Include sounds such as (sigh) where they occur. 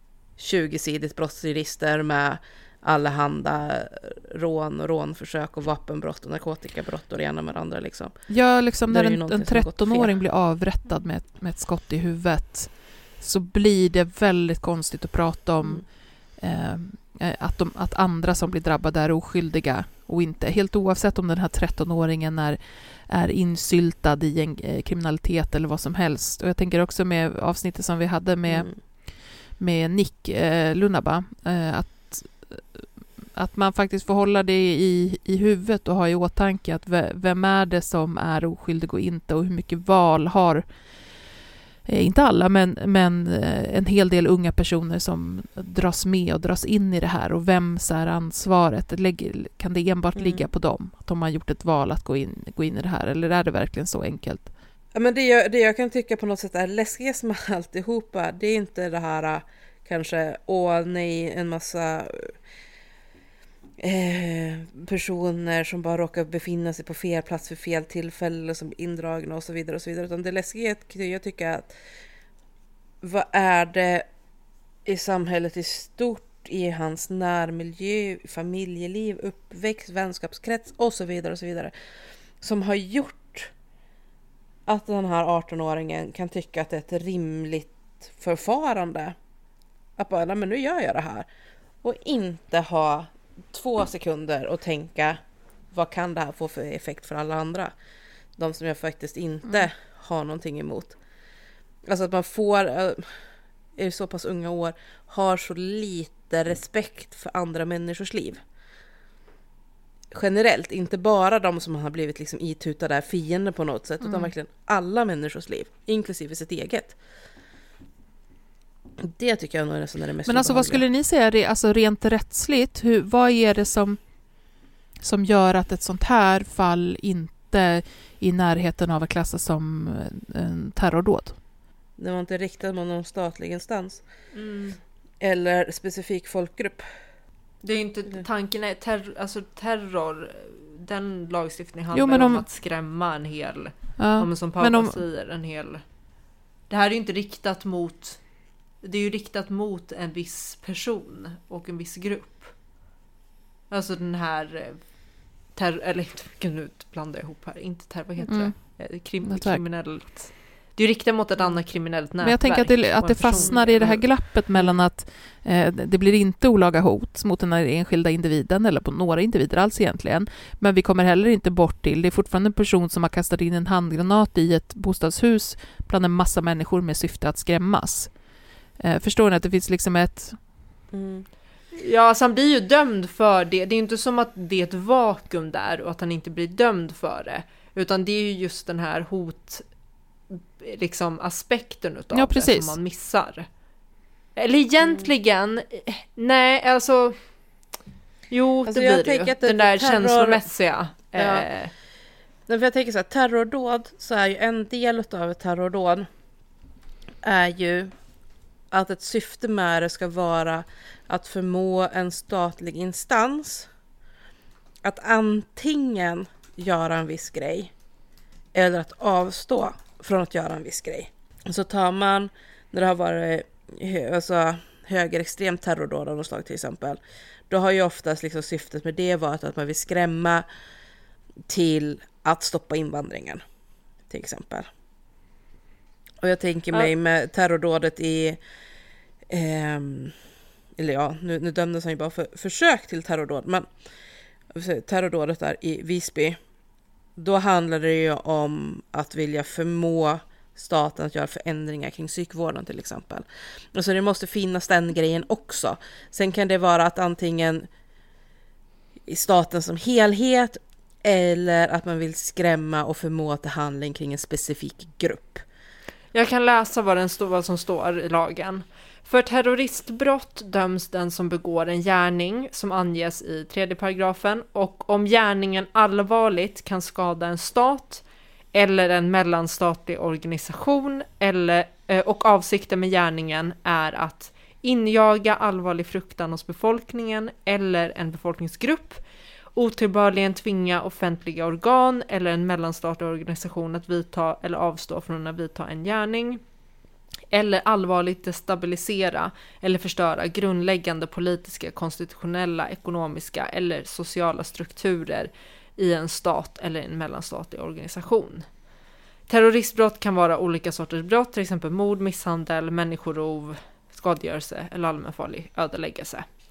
20-sidigt brottsregister med allehanda rån och rånförsök och vapenbrott och narkotikabrott och det ena med det andra liksom. Ja, liksom när en, en som har gått fel. 13-åring blir avrättad med, med ett skott i huvudet så blir det väldigt konstigt att prata om Mm. Eh, eh, att, de, att andra som blir drabbade är oskyldiga och inte. Helt oavsett om den här 13-åringen är, är insyltad i en eh, kriminalitet eller vad som helst. Och jag tänker också med avsnittet som vi hade med, Mm. med Nick eh, Lunaba, eh, att, att man faktiskt får hålla det i, i huvudet och ha i åtanke att ve- vem är det som är oskyldig och inte och hur mycket val har inte alla, men, men eh, en hel del unga personer som dras med och dras in i det här och vems är ansvaret? Lägger, kan det enbart Mm. ligga på dem? Att de har gjort ett val att gå in, gå in i det här eller är det verkligen så enkelt? Ja, men det, jag, det jag kan tycka på något sätt är läskigast med (laughs) alltihopa, det är inte det här äh, kanske, åh nej, en massa eh, personer som bara råkar befinna sig på fel plats för fel tillfälle som blir indragna och så vidare och så vidare. Utan det läskiga är jag tycker att vad är det i samhället i stort, i hans närmiljö, familjeliv, uppväxt, vänskapskrets och så vidare och så vidare som har gjort att den här 18-åringen kan tycka att det är ett rimligt förfarande. Att bara, "Nej, men nu gör jag det här. Och inte ha två sekunder och tänka vad kan det här få för effekt för alla andra? De som jag faktiskt inte har någonting emot. Alltså att man får, eh, i så pass unga år, har så lite respekt för andra människors liv. Generellt, inte bara de som har blivit liksom itutade fiender på något sätt, utan Mm. verkligen alla människors liv, inklusive sitt eget. Det tycker jag nog nästan är det mest Men alltså vad skulle ni säga, alltså rent rättsligt, hur, vad är det som, som gör att ett sånt här fall inte är i närheten av att klassas som en terrordåd? Det var inte riktat mot någon statlig instans. Mm. Eller specifik folkgrupp. Det är ju inte tanken är terror, alltså terror, den lagstiftningen Jo, handlar men om om- att skrämma en hel, Ja, men som Paula säger, en hel. Det här är ju inte riktat mot, det är ju riktat mot en viss person och en viss grupp. Alltså den här eh, terror, eller inte, nu blandar jag ihop här, inte terror, vad heter Mm. det? Eh, Krim, kriminellt. Det är ju riktat mot ett annat kriminellt nätverk. Men jag tänker att det, att det fastnar i det här glappet mellan att eh, det blir inte olaga hot mot den här enskilda individen eller på några individer alls egentligen. Men vi kommer heller inte bort till, det är fortfarande en person som har kastat in en handgranat i ett bostadshus bland en massa människor med syfte att skrämmas. Eh, förstår ni att det finns liksom ett... Mm. Ja, alltså han blir ju dömd för det. Det är ju inte som att det är ett vakuum där och att han inte blir dömd för det. Utan det är ju just den här hot, liksom aspekten utav Ja, det som man missar. Eller egentligen, eh, nej alltså. Jo, Alltså, det jag blir det ju. det- Den där terror- känslomässiga. Ja. Eh, Nej, för jag tänker så här, terrordåd, så är ju en del av ett terrordåd är ju att ett syfte med det ska vara att förmå en statlig instans att antingen göra en viss grej eller att avstå från att göra en viss grej. Så tar man, när det har varit hö, alltså, högerextrem terrordåd av något slag till exempel, då har ju oftast liksom syftet med det varit att man vill skrämma till att stoppa invandringen, till exempel. Och jag tänker mig med terrordådet i... ehm, eller ja, nu, nu dömdes han ju bara för försök till terrordåd, men terrordådet där i Visby, då handlade det ju om att vilja förmå staten att göra förändringar kring psykvården till exempel. Och så det måste finnas den grejen också. Sen kan det vara att antingen i staten som helhet eller att man vill skrämma och förmå till handling kring en specifik grupp. Jag kan läsa vad, den stå, vad som står i lagen. För terroristbrott döms den som begår en gärning som anges i tredje paragrafen och om gärningen allvarligt kan skada en stat eller en mellanstatlig organisation eller, eh, och avsikten med gärningen är att injaga allvarlig fruktan hos befolkningen eller en befolkningsgrupp, otillbörligen tvinga offentliga organ eller en mellanstatlig organisation att vidta eller avstå från att vidta en gärning, eller allvarligt destabilisera eller förstöra grundläggande politiska, konstitutionella, ekonomiska eller sociala strukturer i en stat eller en mellanstatlig organisation. Terroristbrott kan vara olika sorters brott, till exempel mord, misshandel, människorov, skadegörelse eller allmänfarlig ödeläggelse.